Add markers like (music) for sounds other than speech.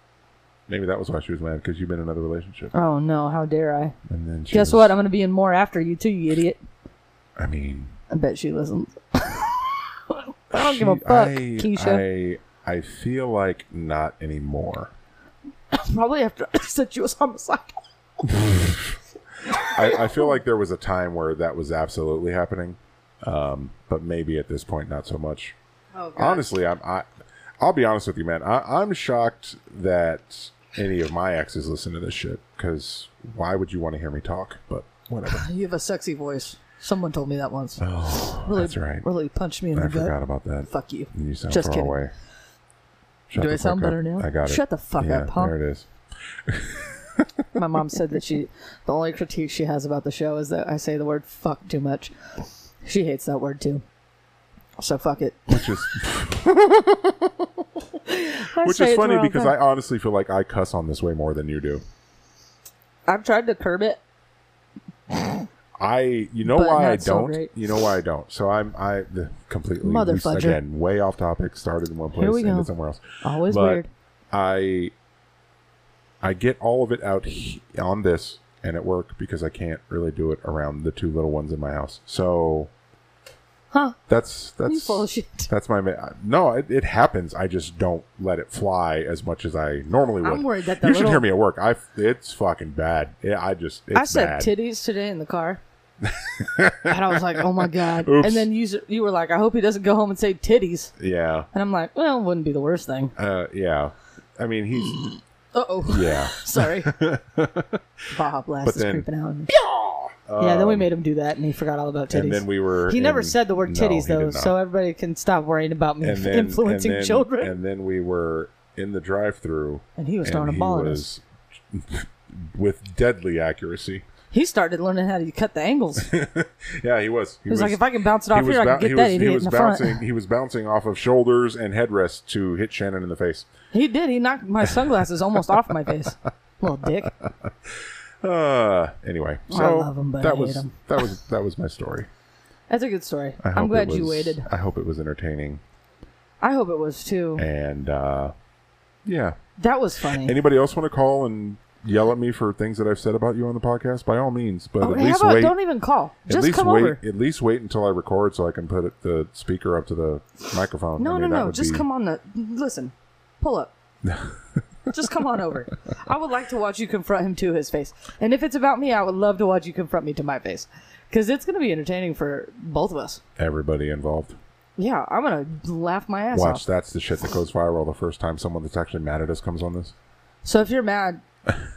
Maybe that was why she was mad because you've been in another relationship. oh no, how dare I? And then she Guess was- what? I'm going to be in more after you too, you idiot. I mean, I bet she listens. (laughs) I don't she- give a fuck, I- Keisha. I I feel like not anymore. Probably after I (laughs) said she was homicidal. I, I feel like there was a time where that was absolutely happening, um, but maybe at this point not so much. Honestly, I'm I, I'll be honest with you, man. I, I'm shocked that any of my exes listen to this shit because why would you want to hear me talk? But whatever. You have a sexy voice. Someone told me that once. Oh, really, that's right. Really punched me in I the gut. forgot about that. Fuck you. You sound Just far kidding. away. Shut Do I the fuck sound up. better now? I got it. Shut the fuck yeah, up, huh? There (laughs) it is. My mom said (laughs) that she, the only critique she has about the show is that I say the word fuck too much. She hates that word too. So fuck it. Which is I which say is it funny wrong, because huh? I honestly feel like I cuss on this way more than you do. I've tried to curb it. I you know But why I not so don't. great. you know why I don't. So I'm I the, completely we- Motherfudger. again way off topic. Started in one place, Here we ended go. somewhere else. Always But weird. I I get all of it out he- on this and at work because I can't really do it around the two little ones in my house. So Huh. That's that's You full of shit. That's my ma- no. It, it happens. I just don't let it fly as much as I normally would. I'm worried that the you should little- hear me at work. I it's fucking bad. Yeah, I just it's I said bad. titties today in (laughs) the car. and I was like, oh my God. Oops. And then you, s- you were like, I hope he doesn't go home and say titties. yeah, And I'm like, well, wouldn't be the worst thing. uh, yeah. I mean, he's Uh oh. yeah. (laughs) (laughs) Sorry. Baja Blast But is then- Um, creeping out. yeah, then we made him do that and he forgot all about titties. And then we were. he never in- said the word No, titties, he did though, not. so everybody can stop worrying about me And then- (laughs) influencing and then- children. And then we were in the drive-through, And he was throwing a he ball at us. was (laughs) with deadly accuracy. He started learning how to cut the angles. He was, Yeah, he was. He, like, if I can bounce it off he was here, I bou- can get he that was- he idiot was in the bouncing, front. He was bouncing off of shoulders and headrests to hit Shannon in the face. (laughs) He did. He knocked my sunglasses almost off (laughs) my face. Little dick. Uh, anyway, I so love him, but that I was hate him. that was that was my (laughs) story. That's a good story. I hope I'm glad it you was- waited. I hope it was entertaining I hope it was too. and uh, yeah. That was funny. Anybody else want to call and yell at me for things that I've said about you on the podcast? By all means, but Oh, at how least about wait. don't even call. at Just least come wait. over. At least wait until I record so I can put it, the speaker up to the microphone. No, I mean, no, that no. would Just be- come on the listen. Pull (laughs) up. Just come on over. I would like to watch you confront him to his face. And if it's about me, I would love to watch you confront me to my face. Because it's going to be entertaining for both of us. Everybody involved. Yeah, I'm going to laugh my ass Watch, off. that's the shit that goes viral the first time someone that's actually mad at us comes on this. So if you're mad,